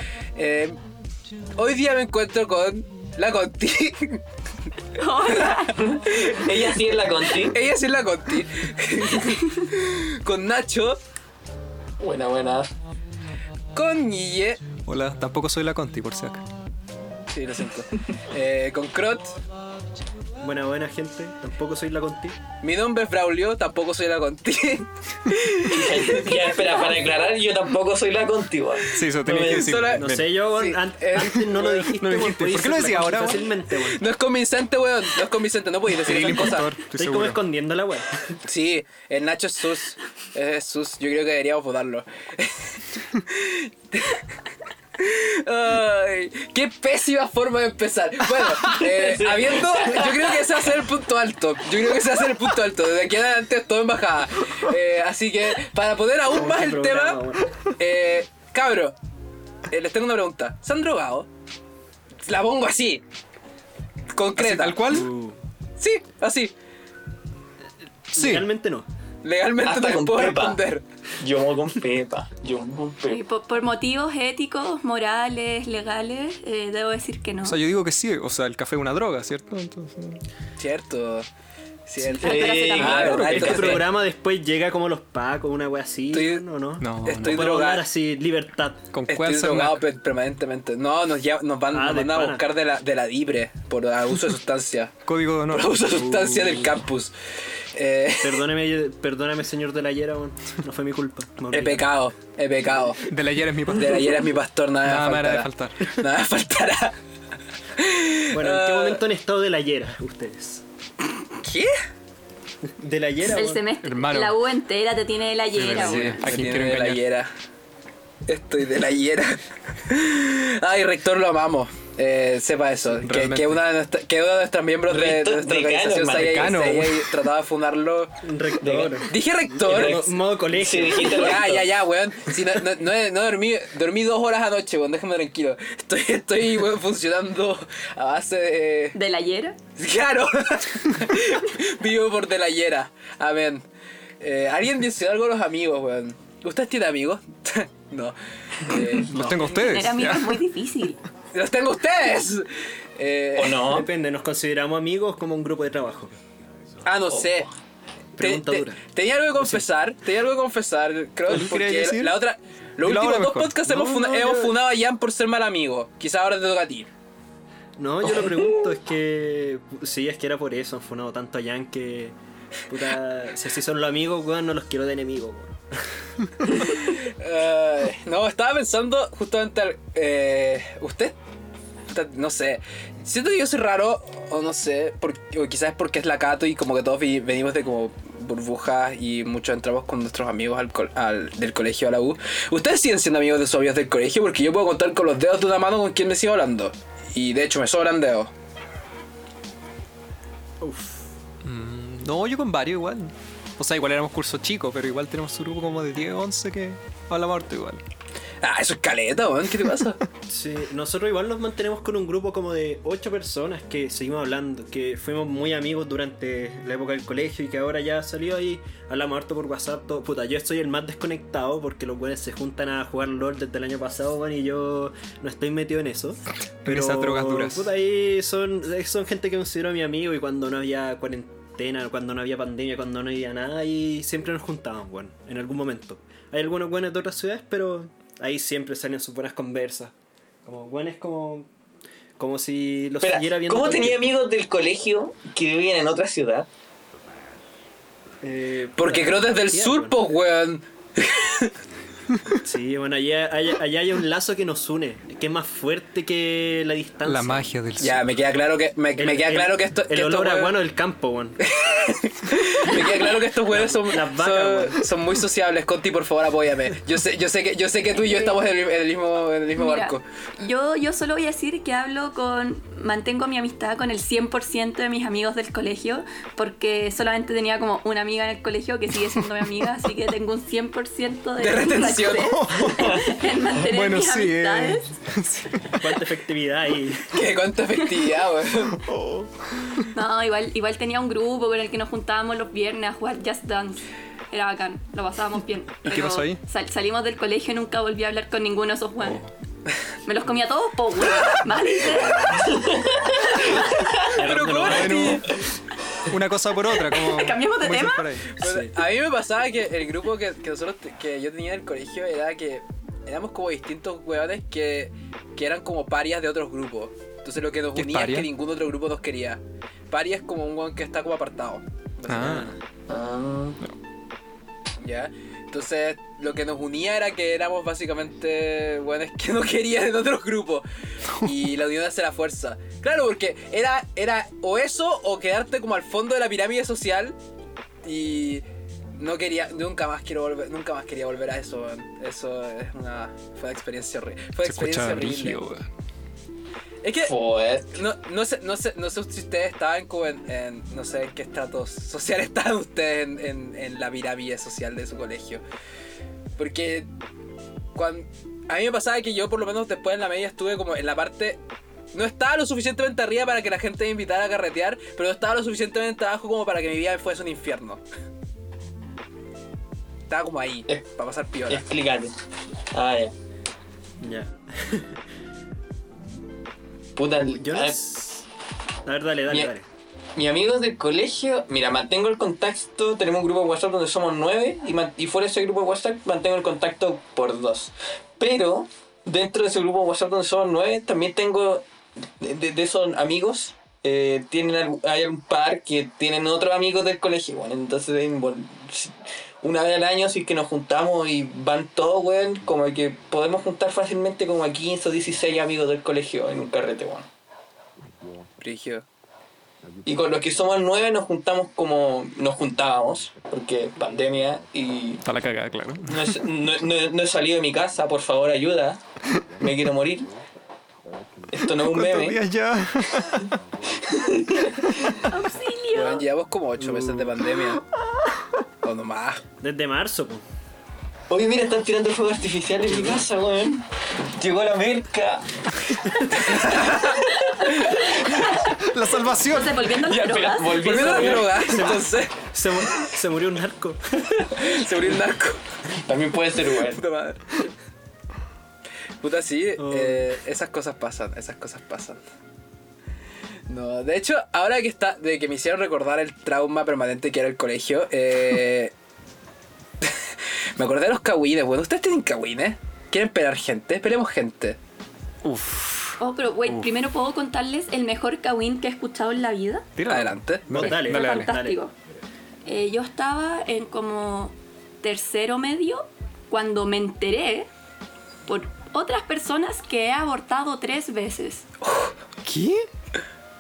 Eh, hoy día me encuentro con la Conti. Ella sí es la Conti. Ella sí es la Conti. con Nacho, Buena, buena. con Guille. Hola, tampoco soy la Conti, por si acaso. Sí, lo siento. Eh, con Crot. Buena, buena gente, tampoco soy la Conti. Mi nombre es Braulio, tampoco soy la Conti. Ya, espera, para aclarar, yo tampoco soy la Conti, weón. Sí, eso tenía No, que eh, decir. sola- No Ven. sé, yo, weón, Sí, an- eh, antes no lo dijiste, no lo weón, dijiste. podéis ¿Por qué lo ser decía la ahora, Conti weón? Fácilmente, weón. No es convincente, weón. No es convincente, no podéis decir Eres el esas cosas. impostor, estoy Estoy como seguro. escondiendo la weá. Sí, el Nacho es sus. Es sus. Yo creo que deberíamos votarlo. Ay, qué pésima forma de empezar. Bueno, eh, habiendo. Yo creo que ese va a ser el punto alto. Yo creo que ese va a ser el punto alto. Desde aquí en adelante es todo en bajada. Eh, así que, para poner aún Como más este el programa, tema, eh, cabro, eh, les tengo una pregunta. ¿Se han drogado? La pongo así. Así, Concreta. ¿Tal cual? Uh. Sí, así. Sí. Realmente no. Legalmente Hasta no les con puedo pepa. responder. Yo me con pepa. Yo me con Y pepa. por, por motivos éticos, morales, legales, eh, debo decir que no. O sea, yo digo que sí. O sea, el café es una droga, ¿cierto? Entonces... Cierto. Cierto. Sí, eh, claro, claro, Ay, Este entonces- programa después llega como los pacos, una weá así, Estoy- ¿no? No, No, Estoy no. Puedo hablar drogado. así, libertad. ¿Con cuál Estoy se drogado pe- permanentemente. No, nos, lle- nos van, Ah, nos de van a pana. buscar de la, de la libre por abuso de sustancia. Código de honor. Uh. Por abuso de sustancia del campus. Eh, Perdóname, perdóname, señor de la hiera, weón. No fue mi culpa. Me he olvidé. pecado, he pecado. De la ayer es mi De la padre. ayer es mi pastor, nada, Nada me me hará de faltará. Nada me faltará. Bueno, ¿en qué Ah. momento han estado de la hiera ustedes? ¿Qué? De la hiera, el weón. semestre, Hermano. la U entera te tiene de la hiera, Sí, weón. ¿a quién Tiene quiero de la engañar? hiera. Estoy de la hiera. Ay, rector, lo amamos. Eh, sepa eso. Que, Realmente. que una de nuestra- que uno de nuestros miembros de, de Rector nuestra decano, organización se haya, hermano, se haya decano, tratado de funarlo. Un rector. Dije rector. Mo- Modo Sí, colegio. Ah, dijiste lo Ya, justo. ya, ya, weón. Si no, no, no, he- no dormí, dormí dos horas anoche, weón. Déjame tranquilo. Estoy, estoy weón, funcionando a base de. ¿De la hiera? ¡Claro! Vivo por de la hiera. Amén. Eh, Alguien dice algo a los amigos, weón. ¿Ustedes tienen amigos? no. Eh, Los tengo a ustedes. Tener amigos ya. es muy difícil. ¡Los tengo a ustedes! Eh, ¿O no? Depende, nos consideramos amigos como un grupo de trabajo. Ah, no sé. Te- Pregunta te- dura. tenía algo que confesar, tenía algo que confesar, creo, ¿Algo porque querías decir? la otra. Los Dilo ahora últimos dos mejor. podcasts No, hemos, funa- no, hemos yo- funado a Jan por ser mal amigo. Quizás ahora te toca a ti. No, yo lo pregunto, es que. Sí, es que era por eso, han funado tanto a Jan que. Puta, si así son los amigos, weón, no los quiero de enemigos, weón. Eh, no, estaba pensando justamente al- eh, usted. Puta, No sé. Siento que yo soy raro, o no sé, porque, o quizás es porque es la Cato y como que todos vi- venimos de como burbujas y muchos entramos con nuestros amigos al col- al- del colegio a la U. Ustedes siguen siendo amigos de sus amigos del colegio porque yo puedo contar con los dedos de una mano con quien me sigo hablando. Y de hecho me sobran dedos. Mm, No, yo con varios igual. O sea, igual éramos curso chico, pero igual tenemos un grupo como de 10, 11 que hablamos harto igual. Ah, eso es caleta, weón, ¿qué te pasa? Sí, nosotros igual nos mantenemos con un grupo como de ocho personas que seguimos hablando, que fuimos muy amigos durante la época del colegio y que ahora ya salió ahí, hablamos harto por WhatsApp, todo. Puta, yo estoy el más desconectado porque los güeyes se juntan a jugar LOL desde el año pasado, weón, y yo no estoy metido en eso. Pero esas drogas duras. Puta, ahí son, son gente que considero mi amigo y cuando no había cuarentena, cuando no había pandemia, cuando no había nada, y siempre nos juntábamos, bueno, en algún momento. Hay algunos buenos de otras ciudades, pero ahí siempre salen sus buenas conversas. Como buenos como. Como si los Espera, siguiera viendo. ¿cómo todo el tenía tiempo. amigos del colegio que vivían en otra ciudad? Eh, puta, Porque creo desde el tía, sur, weón. pues, weón. Sí, bueno, allá, allá, allá hay un lazo que nos une, que es más fuerte que la distancia. La magia del Ya, me queda claro que, me, El- me queda el- claro que esto. que El estos olor a weón- guano del campo, weón. Me queda claro que estos güeyes son, Las vacas, son- weón. son muy sociables. Conti, por favor, apóyame. Yo sé, yo sé, que, yo sé que tú y yo estamos en el, en el mismo, en el mismo Mira, barco. yo, yo solo voy a decir que hablo con, mantengo mi amistad con el 100% de mis amigos del colegio, porque solamente tenía como una amiga en el colegio que sigue siendo mi amiga, así que tengo un 100% de, De retención. success en mantener Bueno, mis sí, eh. amistades. Cuánta efectividad y. Qué cuánta festividad, weón. No, igual, igual tenía un grupo con el que nos juntábamos los viernes a jugar Just Dance. Era bacán, lo pasábamos bien. ¿Y qué Pero pasó ahí? sal- salimos del colegio y nunca volví a hablar con ninguno de esos weones. Oh. Me los comía todos, po, weón. Vale. Pero Error de Cori. Una cosa por otra, como. ¿Cambiamos de como dicen tema? por ahí. Bueno, A mí me pasaba que el grupo que, que nosotros te- que yo tenía en el colegio era que éramos como distintos hueones que, que eran como parias de otros grupos. Entonces lo que nos ¿Qué es unía es paria? que ningún otro grupo nos quería. Paria es como un hueón que está como apartado. Ah, Ah, ¿Ya? Entonces lo que nos unía era que éramos básicamente hueones que no querían en otros grupos. Y la unión hace la fuerza. Claro, porque era, era o eso o quedarte como al fondo de la pirámide social y no quería, nunca más quiero volver, nunca más quería volver a eso, weón. Eso es una, fue una experiencia horrible. Fue se una experiencia escucha horrible. brígido, weón. Es que fuerte. no, no sé, no sé, no sé si ustedes estaban como en, en- no sé en qué estratos social estaban ustedes en, en- en la pirámide social de su colegio. Porque cuando, a mí me pasaba que yo por lo menos después en la media estuve como en la parte... No estaba lo suficientemente arriba para que la gente me invitara a carretear, pero no estaba lo suficientemente abajo como para que mi vida fuese un infierno. Estaba como ahí, Eh. para pasar piola. Explícate. Ah, ya. Ya. Puta, Yo a- no s- A ver, dale, dale, Mira. dale. mis amigos del colegio, mira, mantengo el contacto, tenemos un grupo de WhatsApp donde somos nueve y, man- y fuera de ese grupo de WhatsApp mantengo el contacto por dos. Pero dentro de ese grupo de WhatsApp donde somos nueve, también tengo de, de- de esos amigos, eh, tienen algu- hay un par que tienen otros amigos del colegio, bueno, entonces eh, bueno, si- una vez al año si es que nos juntamos y van todos, weón, como que podemos juntar fácilmente como a 15 o 16 amigos del colegio en un carrete, bueno. Brigio. Y con los que somos nueve nos juntamos como nos juntábamos, porque pandemia y Está la cagada, claro. no, he- no- no- no he salido de mi casa, por favor ayuda, me quiero morir. Esto no es un ¿Cuántos meme. días ya? Weón, ¡Auxilio! llevamos como 8 meses de pandemia. O no más. Desde marzo, pues. Oye, mira, están tirando fuego artificial en mi casa, weón. Llegó la merca. La salvación. Entonces, volviendo a las Ya, espera, drogas. Volviendo a volviendo la a la droga, entonces Se, mu- se murió un narco. se murió el narco. También puede ser, weón. Puta madre. Puta, sí, Oh. eh, esas cosas pasan, esas cosas pasan. No, de hecho, ahora que está, de que me hicieron recordar el trauma permanente que era el colegio, eh, me acordé de los cagüines. Bueno, ¿ustedes tienen cagüines? ¿Quieren pelar gente? Esperemos gente. Uf. Oh, pero wait, primero puedo contarles el mejor kawin que he escuchado en la vida. Tírala. Adelante. Vos, Oh, dale. Oh, dale, dale. fantástico. Eh, yo estaba en como tercero medio cuando me enteré por otras personas que he abortado tres veces. ¿Qué?